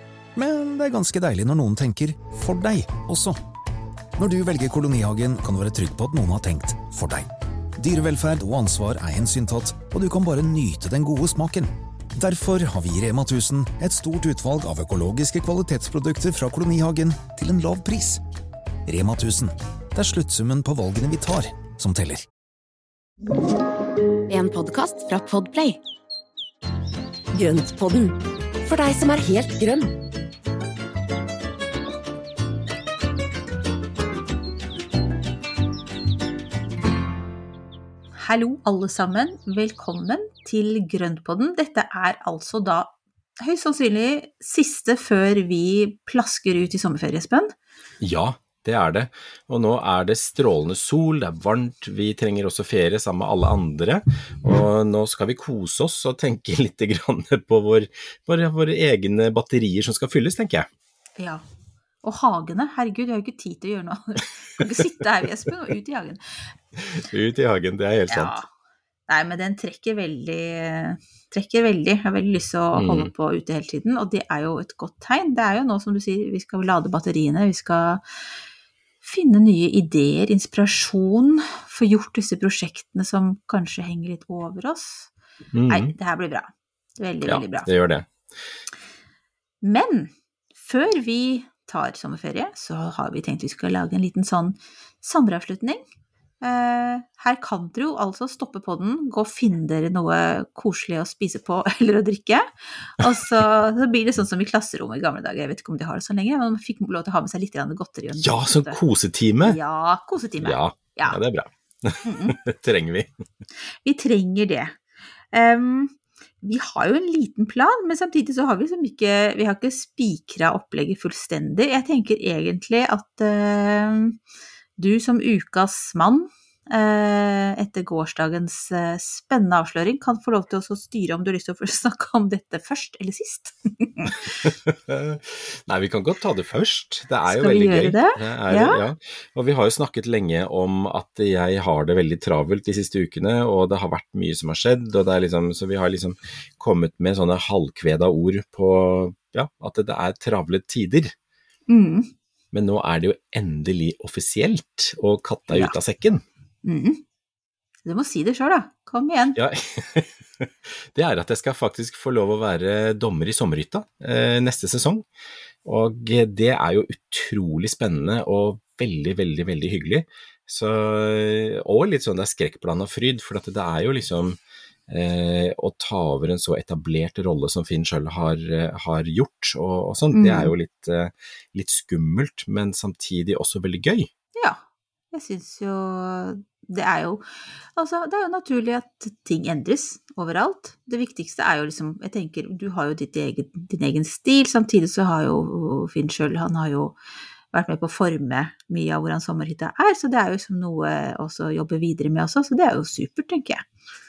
Men det er ganske deilig når noen tenker for deg også. Når du velger Kolonihagen, kan du være trygg på at noen har tenkt for deg. Dyrevelferd og ansvar er hensyntatt, og du kan bare nyte den gode smaken. Derfor har vi i Rema 1000 et stort utvalg av økologiske kvalitetsprodukter fra Kolonihagen til en lav pris. Rema 1000. Det er sluttsummen på valgene vi tar, som teller. En podkast fra Podplay. Grøntpodden, for deg som er helt grønn. Hallo alle sammen, velkommen til Grøntpodden. Dette er altså da høyst sannsynlig siste før vi plasker ut i sommerferie, Espen. Ja, det er det. Og nå er det strålende sol, det er varmt, vi trenger også ferie sammen med alle andre. Og nå skal vi kose oss og tenke litt på vår, våre, våre egne batterier som skal fylles, tenker jeg. Ja. Og hagene, herregud, vi har jo ikke tid til å gjøre noe. Vi kan ikke sitte her, Espen, og ut i hagen. Ut i hagen, det er helt sant. Ja. Nei, men den trekker veldig, trekker veldig. Jeg har veldig lyst til å holde på ute hele tiden, og det er jo et godt tegn. Det er jo nå, som du sier, vi skal lade batteriene, vi skal finne nye ideer, inspirasjon, få gjort disse prosjektene som kanskje henger litt over oss. Mm. Nei, det her blir bra. Veldig, ja, veldig bra. Ja, det gjør det. Men før vi tar sommerferie, så har vi tenkt vi skal lage en liten sånn sommeravslutning. Eh, her kan dere jo altså stoppe på den, gå og finne dere noe koselig å spise på eller å drikke. Og så, så blir det sånn som i klasserommet i gamle dager, jeg vet ikke om de har det så lenge, men man fikk lov til å ha med seg litt godteri. Ja, sånn kosetime! Ja, kosetime. Ja, Ja. ja, det er bra. Det trenger vi. Vi trenger det. Um, vi har jo en liten plan, men samtidig så har vi liksom ikke Vi har ikke spikra opplegget fullstendig. Jeg tenker egentlig at eh, du som ukas mann eh, etter gårsdagens eh, spennende avsløring kan få lov til å styre om du har lyst til å snakke om dette først eller sist. Nei, vi kan godt ta det først. Det er jo veldig gøy. Skal vi gjøre gøy. det? er, Ja. ja. Og vi har jo snakket lenge om at jeg har det veldig travelt de siste ukene, og det har vært mye som har skjedd, og det er liksom, så vi har liksom kommet med sånne halvkveda ord på ja, at det er travle tider. Mm. Men nå er det jo endelig offisielt, og katta er Ja. ute av sekken. Mm. Du må si det sjøl, da. Kom igjen. Ja, det er at jeg skal faktisk få lov å være dommer i Sommerhytta eh, neste sesong. Og det er jo utrolig spennende og veldig, veldig, veldig hyggelig. Så, og litt sånn det er skrekkblanda fryd, for det er jo liksom eh, å ta over en så etablert rolle som Finn sjøl har, eh, har gjort, og, og sånn, det Mm. er jo litt, eh, litt skummelt, men samtidig også veldig gøy. Ja, jeg syns jo det er jo Altså, det er jo naturlig at ting endres overalt. Det viktigste er jo liksom Jeg tenker, du har jo ditt eget, din egen stil, samtidig så har jo Finn sjøl Han har jo vært med på å forme mye av hvordan sommerhytta er, så det er jo liksom noe å jobbe videre med også, så det er jo supert, tenker jeg.